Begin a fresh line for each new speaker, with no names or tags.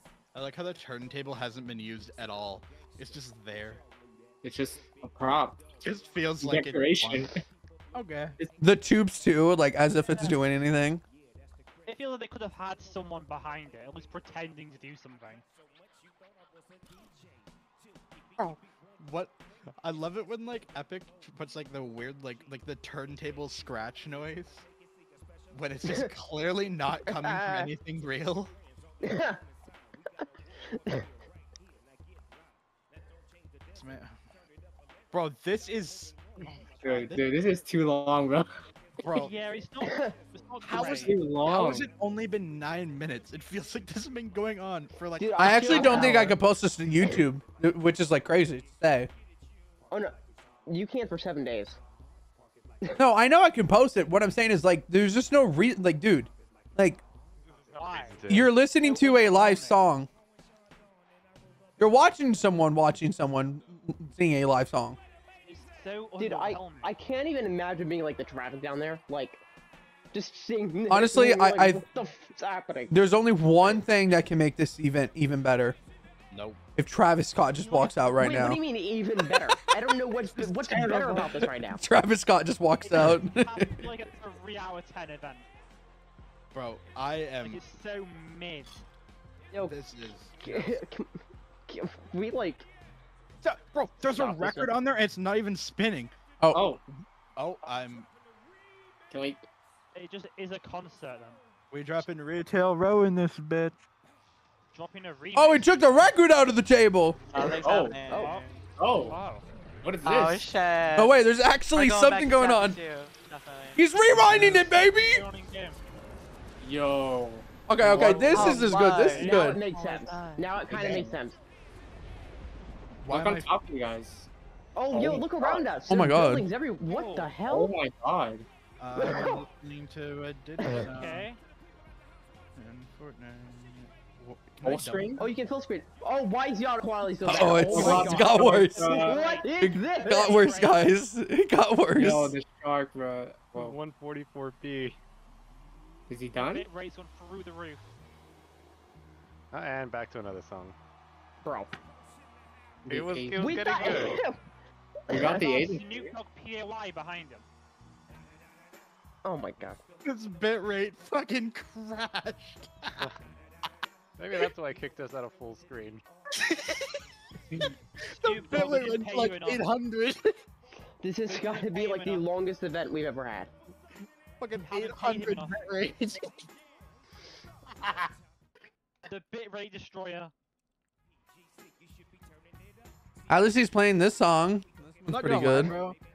I like how the turntable hasn't been used at all. It's just there.
It's just a prop.
Just feels like
Decoration.
it. Okay.
The tubes too, like as if it's doing anything.
I feel like they could have had someone behind it, at least pretending to do something. Oh.
What? I love it when like Epic puts like the weird like like the turntable scratch noise when it's just clearly not coming from anything real. This man- Bro, this is
Dude, dude, this is too long, bro.
bro.
yeah, it's not. It's not
How
great.
is
Too
How has it only been nine minutes? It feels like this has been going on for like.
Dude,
I actually don't think I could post this to YouTube, which is like crazy to say.
Oh no, you can't for seven days.
No, I know I can post it. What I'm saying is like, there's just no reason. Like, dude, like
Why?
you're listening to a live song. You're watching someone watching someone sing a live song.
It's so
Dude, I. I can't even imagine being like the traffic down there, like just seeing.
Honestly, I-
like,
I-
what the f- happening?
There's only one thing that can make this event even better.
Nope.
If Travis Scott just walks out right
Wait,
now.
What do you mean even better? I don't know what's what's better about this right now.
Travis Scott just walks out.
I feel like a three hour ten event.
Bro, I
Like
am.
it's so mid.
Yo,
This is.
can, can we like?
Yeah, Bro, there's a
Stop this
record on there and it's not even spinning.
oh,
Oh,
Oh, I'm.
can we?
It just is a concert then.
We dropping retail row in this bitch.
Dropping a remix.
oh, he took the record out of the table.
Something's
Oh.
Oh,
oh.
Oh,
Wow.
what is oh, this?
Oh shit.
Oh wait, there's actually
going
something going on.
chapter two, definitely.
He's rewinding it, baby.
Yo.
Okay, okay, this
Oh,
is as good. This is oh,
Now it
good.
makes
Oh,
sense. Now it kind of
Okay.
makes sense.
Why
Look
am
on
I-
top of you guys.
Oh,
Oh
yo,
my
look
God.
around us.
Oh my God.
Buildings every. What the hell?
Oh my god.
I'm listening to a digital
Okay.
and Fortnite. Wha-
Full screen?
Oh, you can full screen. Oh, why is the auto quality so bad?
Oh, it's
my
it's
God.
got worse.
Uh,
What is
It
this?
got worse, guys. It got
Yo,
worse.
the shark, bro. Whoa.
144p.
Is he done?
Bit rate's gone through the roof.
Uh, and back to another song.
Bro.
It was, it was
We
getting
got
good.
We got the
There's
80.
Snoop Dogg PAY behind him.
Oh my god.
This bitrate fucking crashed.
Maybe that's why I kicked us out of full screen.
The bitrate went to like 800.
This has got to be like the
enough.
longest event we've ever had.
fucking
Haven't paid him
800 bitrate.
The bit rate destroyer.
At least he's playing this song. This one's pretty
gonna lie,
good.
bro.